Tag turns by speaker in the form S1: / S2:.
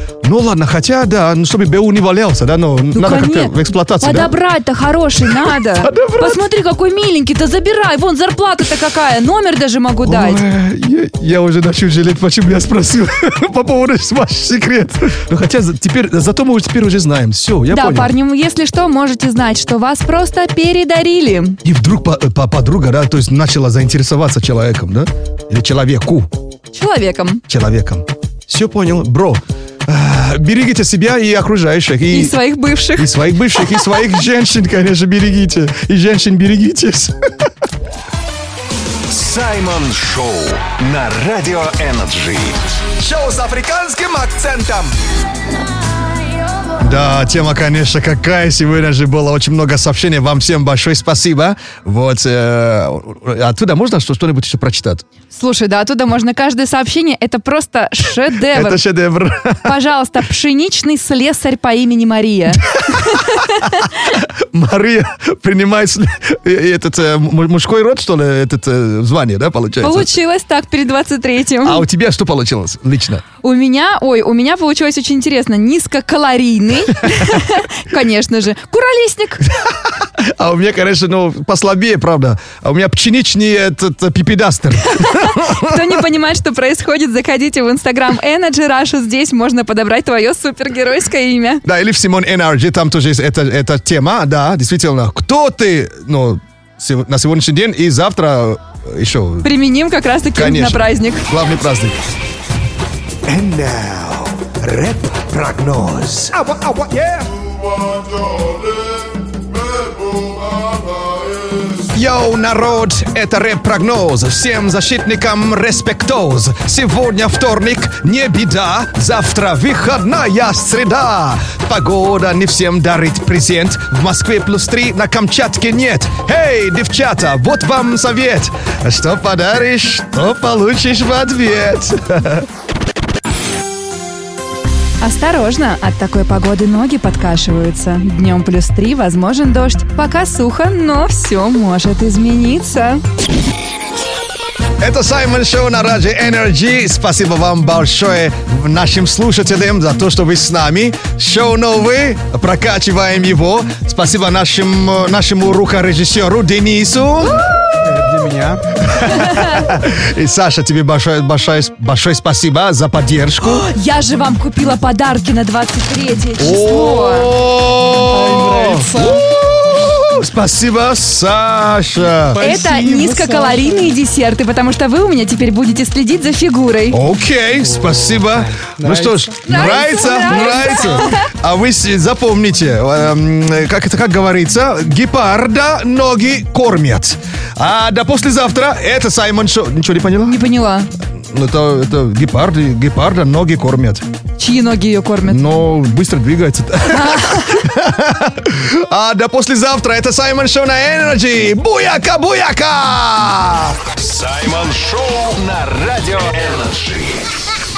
S1: Ну ладно, хотя, да, ну, чтобы БУ не валялся, да, но надо как-то
S2: Ну, конечно.
S1: в эксплуатации, да?
S2: Подобрать-то хороший надо. Посмотри, какой миленький-то, забирай. Вон, зарплата-то какая, номер даже могу дать.
S1: Ой, я, я уже начал жалеть, почему я спросил по поводу ваш секрет. Ну хотя за- теперь, зато мы уже теперь уже знаем. Все, я
S2: да,
S1: понял.
S2: парни, если что, можете знать, что вас просто передарили.
S1: И вдруг по- э, по- подруга, да, то есть начала заинтересоваться человеком, да? Или человеку,
S2: Человеком.
S1: человеком. Все понял, бро. А, Берегите себя и окружающих.
S2: И своих бывших.
S1: И своих бывших, и своих женщин, конечно, берегите. И женщин берегитесь.
S3: Саймон Шоу на Радио Энерджи.
S4: Шоу с африканским акцентом.
S1: Да, тема, конечно, какая сегодня же было очень много сообщений. Вам всем большое спасибо. Вот э, оттуда можно что- что-нибудь еще прочитать?
S2: Слушай, да, оттуда можно каждое сообщение. Это просто шедевр.
S1: Это шедевр.
S2: Пожалуйста, пшеничный слесарь по имени Мария.
S1: Мария принимает сл- э, этот э, му- мужской род, что ли, этот э, звание, да, получается?
S2: Получилось так перед 23-м.
S1: А у тебя что получилось лично?
S2: У меня, ой, у меня получилось очень интересно. Низкокалорийный, конечно же. Куролесник.
S1: А у меня, конечно, ну, послабее, правда. А у меня пченичный этот э, пипедастер.
S2: Кто не понимает, что происходит, заходите в инстаграм Energy Russia. Здесь можно подобрать твое супергеройское имя.
S1: Да, или в Симон Energy, там тоже есть эта, эта тема, да, действительно. Кто ты, ну, сего- на сегодняшний день и завтра э, еще,
S2: Применим как раз-таки
S1: конечно.
S2: на праздник.
S1: Главный праздник.
S5: And now, рэп прогноз.
S1: Йоу, народ, это рэп-прогноз. Всем защитникам респектоз. Сегодня вторник, не беда. Завтра выходная среда. Погода не всем дарит презент. В Москве плюс три, на Камчатке нет. Эй, девчата, вот вам совет. Что подаришь, то получишь в ответ.
S2: Осторожно, от такой погоды ноги подкашиваются. Днем плюс три, возможен дождь. Пока сухо, но все может измениться.
S1: Это Саймон Шоу на Радио Energy. Спасибо вам большое нашим слушателям за то, что вы с нами. Шоу новый, прокачиваем его. Спасибо нашим, э, нашему рукорежиссеру Денису.
S6: Это для меня.
S1: И Саша, тебе большое, большое, большое спасибо за поддержку.
S2: Я же вам купила подарки на 23 число.
S1: О! У-у-у! Спасибо, Саша.
S2: Это низкокалорийные десерты, потому что вы у меня теперь будете следить за фигурой.
S1: Окей, спасибо. Ну что ж, нравится,
S2: Нравится,
S1: нравится. А вы с- запомните, эм, как это как говорится, гепарда ноги кормят. А до послезавтра это Саймон Шоу. Ничего не поняла?
S2: Не поняла,
S1: Ну, Это, это гепарды, гепарда ноги кормят.
S2: чьи ноги ее кормят.
S1: Но быстро двигается. А до послезавтра это Саймон Шоу на Energy. Буяка, буяка!
S3: Саймон Шоу на Радио Энерджи.